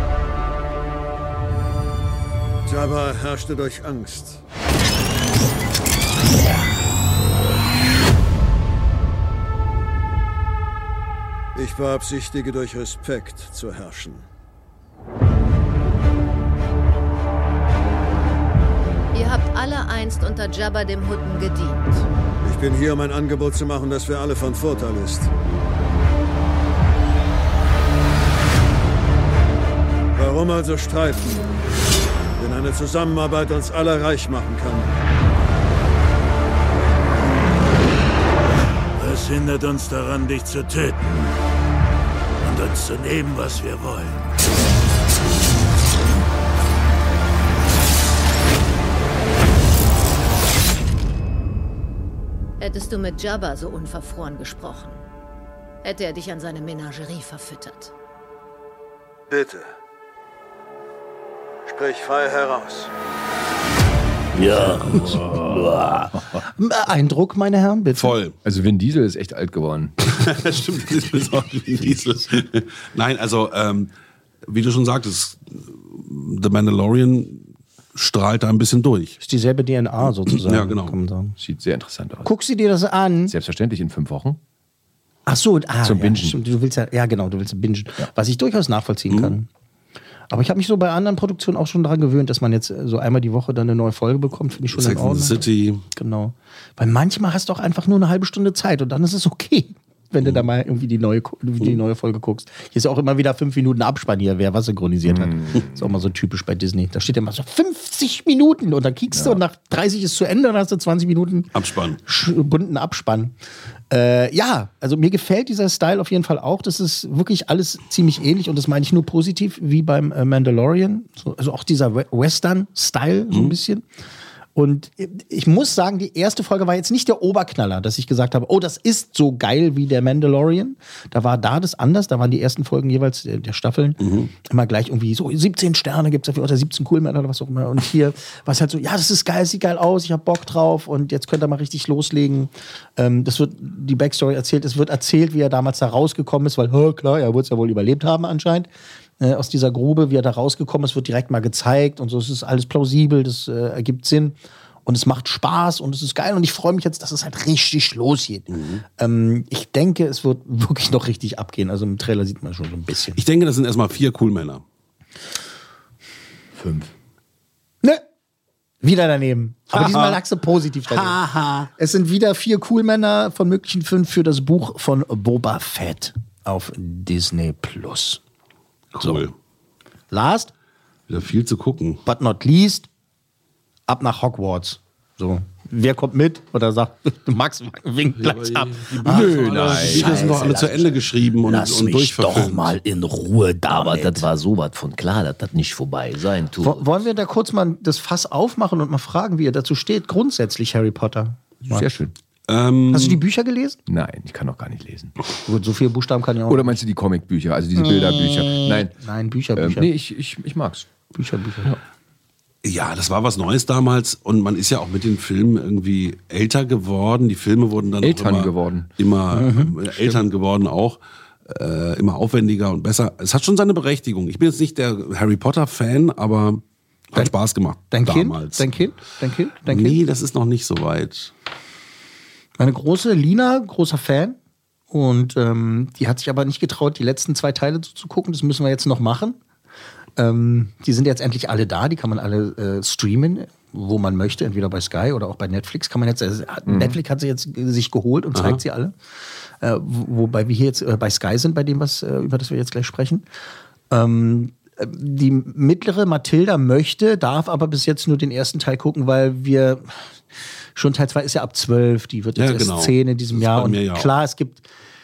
Jabba herrschte durch Angst. Ich beabsichtige durch Respekt zu herrschen. Ihr habt alle einst unter Jabba dem Hutten gedient. Ich bin hier, um ein Angebot zu machen, das für alle von Vorteil ist. Warum also streiten, wenn eine Zusammenarbeit uns alle reich machen kann? Was hindert uns daran, dich zu töten? Und uns zu nehmen, was wir wollen? Hättest du mit Jabba so unverfroren gesprochen, hätte er dich an seine Menagerie verfüttert. Bitte. Sprich frei heraus. Ja. Eindruck, meine Herren, bitte. Voll. Also Vin Diesel ist echt alt geworden. Das stimmt. das ist auch wie Diesel. Nein, also, ähm, wie du schon sagtest, The Mandalorian strahlt da ein bisschen durch. Ist dieselbe DNA sozusagen. Ja, genau. Kann man sagen. Sieht sehr interessant aus. Guck sie dir das an. Selbstverständlich in fünf Wochen. Ach so, und- ah, Zum ja, Bingen. stimmt, du willst ja, ja genau, du willst bingen. Was ich durchaus nachvollziehen Hm? kann. Aber ich habe mich so bei anderen Produktionen auch schon daran gewöhnt, dass man jetzt äh, so einmal die Woche dann eine neue Folge bekommt, finde ich schon in Sex and the Ordnung. City. Genau. Weil manchmal hast du auch einfach nur eine halbe Stunde Zeit und dann ist es okay. wenn du da mal irgendwie die neue, die neue Folge guckst. Hier ist auch immer wieder fünf Minuten Abspann hier, wer was synchronisiert hat. Ist auch mal so typisch bei Disney. Da steht ja immer so 50 Minuten und dann kickst du und nach 30 ist zu Ende und hast du 20 Minuten Abspann. sch- bunten Abspann. Äh, ja, also mir gefällt dieser Style auf jeden Fall auch. Das ist wirklich alles ziemlich ähnlich und das meine ich nur positiv wie beim äh, Mandalorian. So, also auch dieser We- Western-Style so ein bisschen. Und ich muss sagen, die erste Folge war jetzt nicht der Oberknaller, dass ich gesagt habe, oh, das ist so geil wie der Mandalorian. Da war da das anders, da waren die ersten Folgen jeweils der, der Staffeln immer gleich irgendwie so 17 Sterne gibt's dafür oder 17 Coolmänner oder was auch immer. Und hier war es halt so, ja, das ist geil, sieht geil aus, ich hab Bock drauf und jetzt könnt ihr mal richtig loslegen. Ähm, das wird die Backstory erzählt, es wird erzählt, wie er damals da rausgekommen ist, weil, oh, klar, er wird's ja wohl überlebt haben anscheinend äh, aus dieser Grube, wie er da rausgekommen ist, wird direkt mal gezeigt und so. Es ist alles plausibel, das äh, ergibt Sinn und es macht Spaß und es ist geil und ich freue mich jetzt, dass es halt richtig losgeht. Ähm, ich denke, es wird wirklich noch richtig abgehen. Also im Trailer sieht man schon so ein bisschen. Ich denke, das sind erstmal vier Coolmänner. Fünf. Ne? Wieder daneben. Aber diesmal lagst du positiv daneben. Es sind wieder vier Coolmänner von möglichen fünf für das Buch von Boba Fett auf Disney Plus. Cool. Last Wieder viel zu gucken. but not least, ab nach Hogwarts. So. Wer kommt mit? Oder sagt, Max winkt gleich ab. Nö, nein. Die Bücher sind doch alle zu Ende geschrieben und, Lass und mich doch durchverfilmt. mal in Ruhe da, aber das war so was von klar, dass das nicht vorbei sein tut. Wo- Wollen wir da kurz mal das Fass aufmachen und mal fragen, wie ihr dazu steht? Grundsätzlich Harry Potter. Sehr schön. Ähm, Hast du die Bücher gelesen? Nein, ich kann doch gar nicht lesen. Gut, so viele Buchstaben kann ich auch. Oder meinst du die Comicbücher, also diese Bilderbücher? Nein. Äh, Nein, Bücher, Ähm, Bücher. nee, ich, ich, ich mag's. Bücher, Bücher. Ja, das war was Neues damals und man ist ja auch mit den Filmen irgendwie älter geworden. Die Filme wurden dann Eltern auch immer, geworden. immer Mhm. äh, Eltern geworden auch, äh, immer aufwendiger und besser. Es hat schon seine Berechtigung. Ich bin jetzt nicht der Harry Potter Fan, aber hat Spaß gemacht Dein damals. Kind? Dein Kind? Dein Kind? Dein Kind? Nee, das ist noch nicht so weit. Meine große Lina, großer Fan. Und ähm, die hat sich aber nicht getraut, die letzten zwei Teile zu, zu gucken. Das müssen wir jetzt noch machen. Ähm, die sind jetzt endlich alle da. Die kann man alle äh, streamen, wo man möchte. Entweder bei Sky oder auch bei Netflix. Kann man jetzt, also, hat- Mhm. Netflix hat sie jetzt äh, sich geholt und zeigt sie alle. Äh, wo- wobei wir hier jetzt äh, bei Sky sind, bei dem, was, äh, über das wir jetzt gleich sprechen. Ähm, äh, die mittlere Mathilda möchte, darf aber bis jetzt nur den ersten Teil gucken, weil wir schon Teil 2 ist ja ab 12, die wird jetzt Ja, genau. erst 10 in diesem Das ist Jahr. bei Und mir ja auch. klar, es gibt